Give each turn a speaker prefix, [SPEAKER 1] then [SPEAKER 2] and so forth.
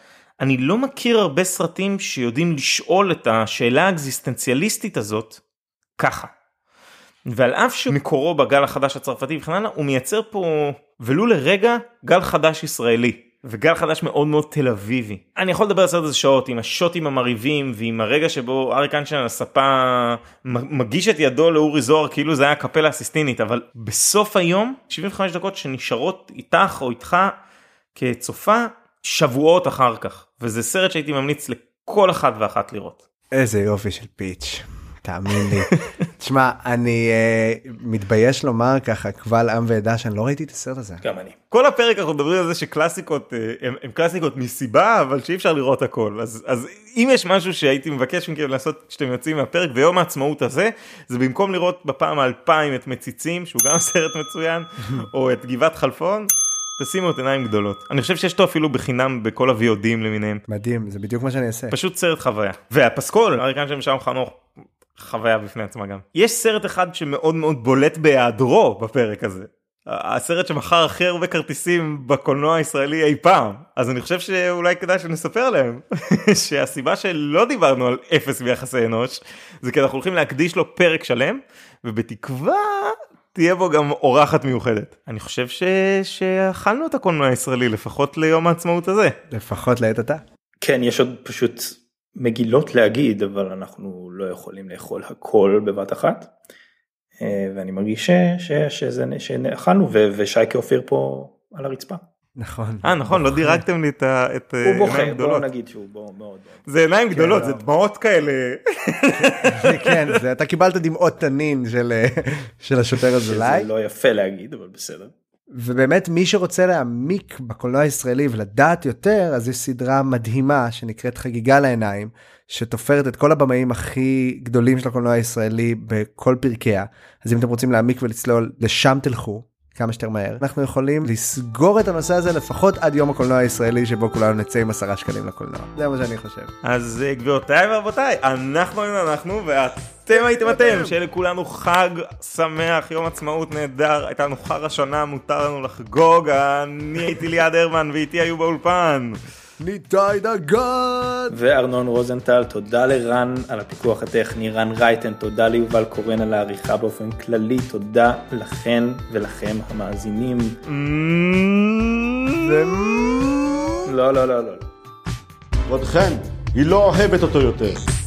[SPEAKER 1] אני לא מכיר הרבה סרטים שיודעים לשאול את השאלה האקזיסטנציאליסטית הזאת ככה. ועל אף שמקורו בגל החדש הצרפתי וכן הלאה הוא מייצר פה ולו לרגע גל חדש ישראלי. וגל חדש מאוד מאוד תל אביבי. אני יכול לדבר על סרט הזה שעות עם השוטים המרהיבים ועם הרגע שבו אריק איינשטיין על הספה מגיש את ידו לאורי זוהר כאילו זה היה קפלה אסיסטינית אבל בסוף היום 75 דקות שנשארות איתך או איתך כצופה שבועות אחר כך וזה סרט שהייתי ממליץ לכל אחד ואחת לראות.
[SPEAKER 2] איזה יופי של פיץ'. תאמין לי. תשמע, אני uh, מתבייש לומר ככה קבל עם ועדה שאני לא ראיתי את הסרט הזה.
[SPEAKER 3] גם אני.
[SPEAKER 1] כל הפרק אנחנו מדברים על זה שקלאסיקות uh, הם, הם קלאסיקות מסיבה אבל שאי אפשר לראות הכל אז אז אם יש משהו שהייתי מבקש מכם לעשות כשאתם יוצאים מהפרק ביום העצמאות הזה זה במקום לראות בפעם האלפיים את מציצים שהוא גם סרט מצוין או את גבעת חלפון. תשימו את עיניים גדולות אני חושב שיש אותו אפילו בחינם בכל הוויודים למיניהם
[SPEAKER 2] מדהים זה בדיוק מה שאני אעשה.
[SPEAKER 1] פשוט סרט חוויה והפסקול אריק איינשטיין ושם חנוך חוויה בפני עצמה גם. יש סרט אחד שמאוד מאוד בולט בהיעדרו בפרק הזה. הסרט שמכר הכי הרבה כרטיסים בקולנוע הישראלי אי פעם אז אני חושב שאולי כדאי שנספר להם שהסיבה שלא דיברנו על אפס ביחסי אנוש זה כי אנחנו הולכים להקדיש לו פרק שלם ובתקווה תהיה בו גם אורחת מיוחדת. אני חושב ש... שאכלנו את הקולנוע הישראלי לפחות ליום העצמאות הזה.
[SPEAKER 2] לפחות לעת עתה.
[SPEAKER 3] כן יש עוד פשוט מגילות להגיד אבל אנחנו לא יכולים לאכול הכל בבת אחת. אה, ואני מרגיש שזה שאכלנו ושייקה אופיר פה על הרצפה.
[SPEAKER 2] נכון.
[SPEAKER 1] אה נכון לא דירגתם לי את ה- את
[SPEAKER 3] הוא
[SPEAKER 1] עיניים
[SPEAKER 3] בוכה בוא
[SPEAKER 1] גדולות.
[SPEAKER 3] נגיד שהוא בוא מאוד.
[SPEAKER 1] זה עיניים גדולות זה
[SPEAKER 2] לא.
[SPEAKER 1] דמעות כאלה.
[SPEAKER 2] כן, זה, אתה קיבלת דמעות תנין של, אה, השוטר אזולאי.
[SPEAKER 3] זה לא יפה להגיד אבל בסדר.
[SPEAKER 2] ובאמת מי שרוצה להעמיק בקולנוע הישראלי ולדעת יותר אז יש סדרה מדהימה שנקראת חגיגה לעיניים שתופרת את כל הבמאים הכי גדולים של הקולנוע הישראלי בכל פרקיה. אז אם אתם רוצים להעמיק ולצלול לשם תלכו כמה שיותר מהר. אנחנו יכולים לסגור את הנושא הזה לפחות עד יום הקולנוע הישראלי שבו כולנו נצא עם עשרה שקלים לקולנוע. זה מה שאני חושב.
[SPEAKER 1] אז אה, גבירותיי ורבותיי אנחנו היינו אנחנו ואתם הייתם אתם. שיהיה לכולנו חג שמח יום עצמאות נהדר. הייתה לנו חר השנה מותר לנו לחגוג. אני הייתי ליעד הרמן ואיתי היו באולפן.
[SPEAKER 2] ניתאי דגן!
[SPEAKER 3] וארנון רוזנטל תודה לרן על הפיקוח הטכני רן רייטן תודה ליובל קורן על העריכה באופן כללי תודה לכן ולכם המאזינים. לא לא לא לא.
[SPEAKER 4] כבודכן, היא לא אוהבת אותו יותר.